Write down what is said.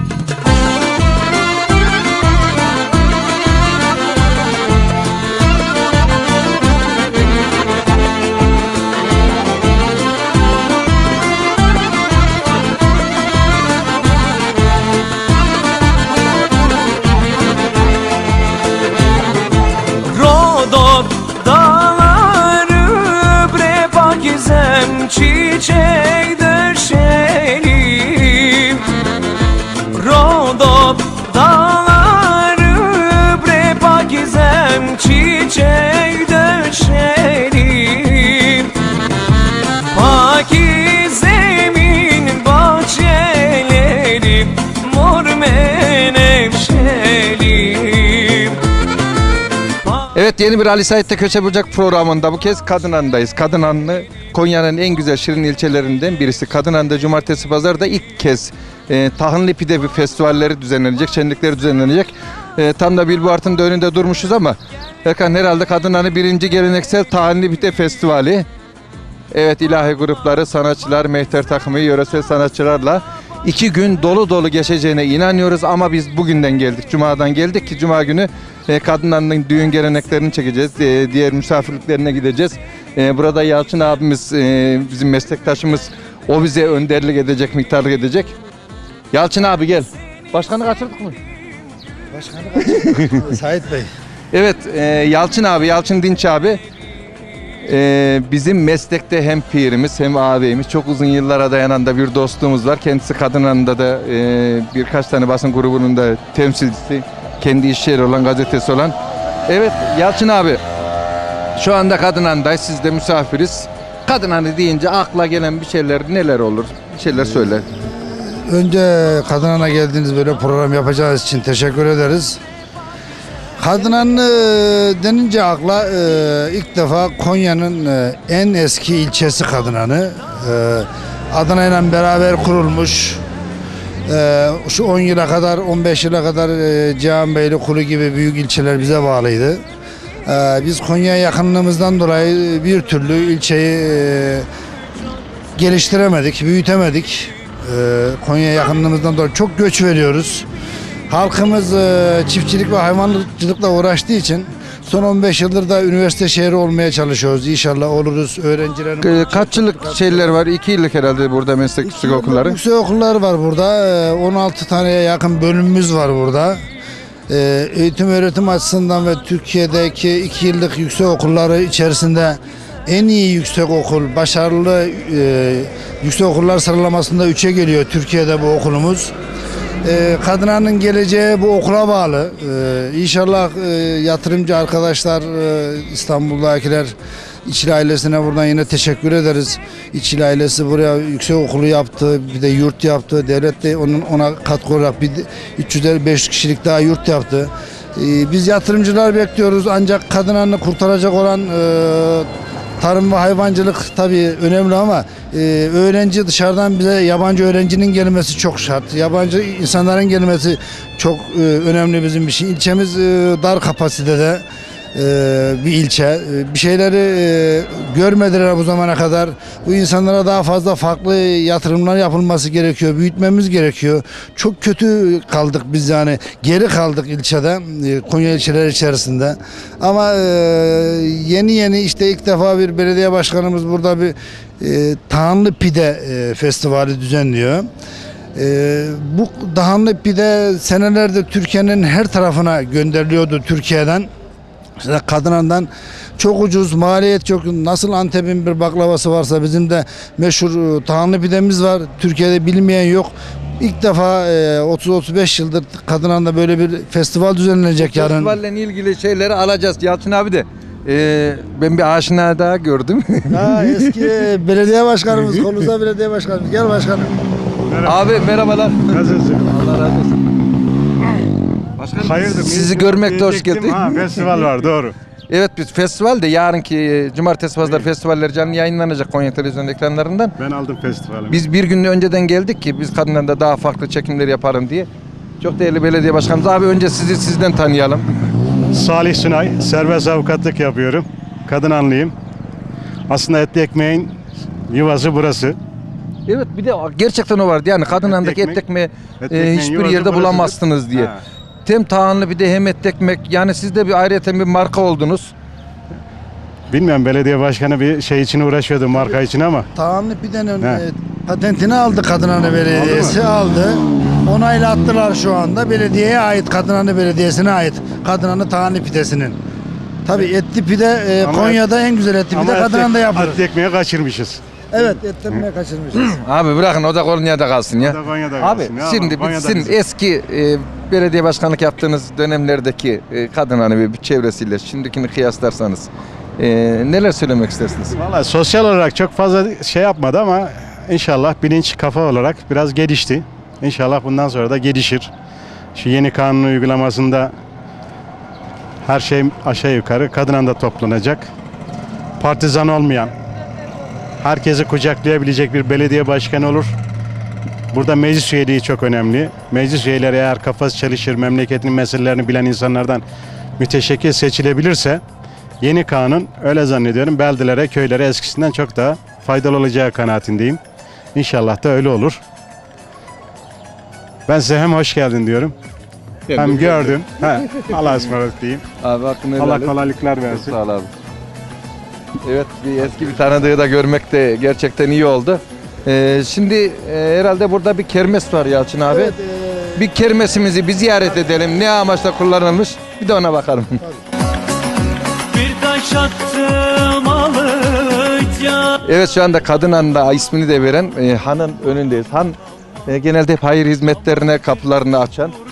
Yeni bir Ali Sait'te Köşe Bucak programında bu kez Kadınan'dayız. Kadınanlı Konya'nın en güzel şirin ilçelerinden birisi. Kadınan'da cumartesi pazarda ilk kez e, tahinli pide bir festivalleri düzenlenecek, şenlikleri düzenlenecek. E, tam da Bilboğart'ın da önünde durmuşuz ama Erkan herhalde Kadınan'ı birinci geleneksel tahinli pide festivali. Evet ilahi grupları, sanatçılar, mehter takımı, yöresel sanatçılarla iki gün dolu dolu geçeceğine inanıyoruz ama biz bugünden geldik. Cuma'dan geldik ki Cuma günü e, kadınların düğün geleneklerini çekeceğiz. E, diğer misafirliklerine gideceğiz. E, burada Yalçın abimiz, e, bizim meslektaşımız o bize önderlik edecek, miktarlık edecek. Yalçın abi gel. Başkanı kaçırdık mı? Sait Bey. Evet, e, Yalçın abi, Yalçın Dinç abi e, bizim meslekte hem pirimiz hem ağabeyimiz. Çok uzun yıllara dayanan da bir dostluğumuz var. Kendisi Kadınan'da da e, birkaç tane basın grubunun da temsilcisi. Kendi iş yeri olan, gazetesi olan. Evet, Yalçın abi. Şu anda Kadınan'dayız, siz de misafiriz. Kadınan'ı deyince akla gelen bir şeyler neler olur? Bir şeyler söyle. Önce Kadınan'a geldiğiniz böyle program yapacağınız için teşekkür ederiz. Kadınan'ı denince akla e, ilk defa Konya'nın e, en eski ilçesi Kadınan'ı. E, Adana ile beraber kurulmuş. E, şu 10 yıla kadar 15 yıla kadar e, Cihanbeyli Kulu gibi büyük ilçeler bize bağlıydı. E, biz Konya yakınlığımızdan dolayı bir türlü ilçeyi e, geliştiremedik, büyütemedik. Konya yakınlığımızdan dolayı çok göç veriyoruz. Halkımız e, çiftçilik ve hayvancılıkla uğraştığı için son 15 yıldır da üniversite şehri olmaya çalışıyoruz. İnşallah oluruz. Öğrencilerin E, kaç yıllık şeyler var? İki yıllık herhalde burada meslek yüksek okulları. Yüksek okullar var burada. Ee, 16 taneye yakın bölümümüz var burada. Ee, Eğitim öğretim açısından ve Türkiye'deki 2 yıllık yüksek okulları içerisinde en iyi yüksek okul, başarılı e, yüksek okullar sıralamasında 3'e geliyor Türkiye'de bu okulumuz. Kadınan'ın geleceği bu okula bağlı. Ee, inşallah e, yatırımcı arkadaşlar, e, İstanbul'dakiler İçili ailesine buradan yine teşekkür ederiz. İçili ailesi buraya yüksek okulu yaptı, bir de yurt yaptı. Devlet de onun ona katkı olarak bir de 300-500 kişilik daha yurt yaptı. Ee, biz yatırımcılar bekliyoruz ancak Kadınan'ı kurtaracak olan e, Tarım ve hayvancılık tabii önemli ama e, öğrenci dışarıdan bize yabancı öğrencinin gelmesi çok şart. Yabancı insanların gelmesi çok e, önemli bizim için. İlçemiz e, dar kapasitede bir ilçe. E, bir şeyleri e, görmediler bu zamana kadar. Bu insanlara daha fazla farklı yatırımlar yapılması gerekiyor. Büyütmemiz gerekiyor. Çok kötü kaldık biz yani. Geri kaldık ilçede. e, Konya ilçeleri içerisinde. Ama e, yeni yeni işte ilk defa bir belediye başkanımız burada bir e, Tahanlı Pide e, festivali düzenliyor. E, bu Tahanlı Pide senelerdir Türkiye'nin her tarafına gönderiliyordu Türkiye'den. İşte Kadınan'dan çok ucuz, maliyet çok. Nasıl Antep'in bir baklavası varsa bizim de meşhur e, tahanlı pidemiz var. Türkiye'de bilmeyen yok. İlk defa e, 30-35 yıldır Kadınan'da böyle bir festival düzenlenecek yarın. Festivalle ilgili şeyleri alacağız. Yalçın abi de e, ben bir aşina daha gördüm. Ha, eski belediye başkanımız, Kolusa Belediye Başkanımız. Gel başkanım. abi merhabalar. Nasılsın? Allah razı olsun. Başkanım, Hayırdır? sizi görmek de hoş Diyecektim, geldi. Ha, festival var doğru. Evet biz festival de yarınki e, cumartesi pazar festivaller canlı yayınlanacak Konya televizyon ekranlarından. Ben aldım festivali. Biz bir gün önceden geldik ki biz kadınlarla daha farklı çekimler yapalım diye. Çok değerli belediye başkanımız. Abi önce sizi sizden tanıyalım. Salih Sunay, serbest avukatlık yapıyorum. Kadın anlıyım. Aslında etli ekmeğin yuvası burası. Evet bir de gerçekten o vardı yani kadın andaki et ekmek- ekmeği et e, hiçbir yerde bulamazsınız diye. Ha. Hem tahanlı bir de hem et ekmek yani siz de bir ayrıca bir marka oldunuz. Bilmiyorum belediye başkanı bir şey için uğraşıyordu marka için ama Tahanlı pidenin He. e, patentini aldı Kadınhane Belediyesi aldı. Onaylattılar şu anda. Belediyeye ait Kadınhane Belediyesi'ne ait Kadınhane Tahanlı pidesinin. Tabii etli pide e, Ama Konya'da en güzel etli pide Kadınhane'de yapılır. etli ekmeği kaçırmışız. Evet etlenmeye kaçırmışız. Abi bırakın o da Konya'da kalsın ya. O da Konya'da Abi kalsın. Ne şimdi Konya'da sizin bizim. eski e, belediye başkanlık yaptığınız dönemlerdeki e, kadın hani bir çevresiyle şimdikini kıyaslarsanız e, neler söylemek istersiniz? Valla sosyal olarak çok fazla şey yapmadı ama inşallah bilinç kafa olarak biraz gelişti. İnşallah bundan sonra da gelişir. Şu yeni kanun uygulamasında her şey aşağı yukarı kadın anda toplanacak. Partizan olmayan, herkesi kucaklayabilecek bir belediye başkanı olur. Burada meclis üyeliği çok önemli. Meclis üyeleri eğer kafası çalışır, memleketin meselelerini bilen insanlardan müteşekkil seçilebilirse Yeni kanun öyle zannediyorum beldelere, köylere eskisinden çok daha faydalı olacağı kanaatindeyim. İnşallah da öyle olur. Ben size hem hoş geldin diyorum. Hem gördüm. He, Allah'a ısmarladık diyeyim. Abi hakkını Allah et. kolaylıklar versin. Sağ ol abi. Evet bir eski bir tanıdığı da görmek de gerçekten iyi oldu. E, şimdi e, herhalde burada bir kermes var Yalçın abi. Evet, e, Bir kermesimizi bir ziyaret edelim. Ne amaçla kullanılmış? Bir de ona bakalım. Bir taş attım alıca Evet şu anda Kadın Han'da ismini de veren e, Han'ın önündeyiz. Han e, genelde hep hayır hizmetlerine kapılarını açan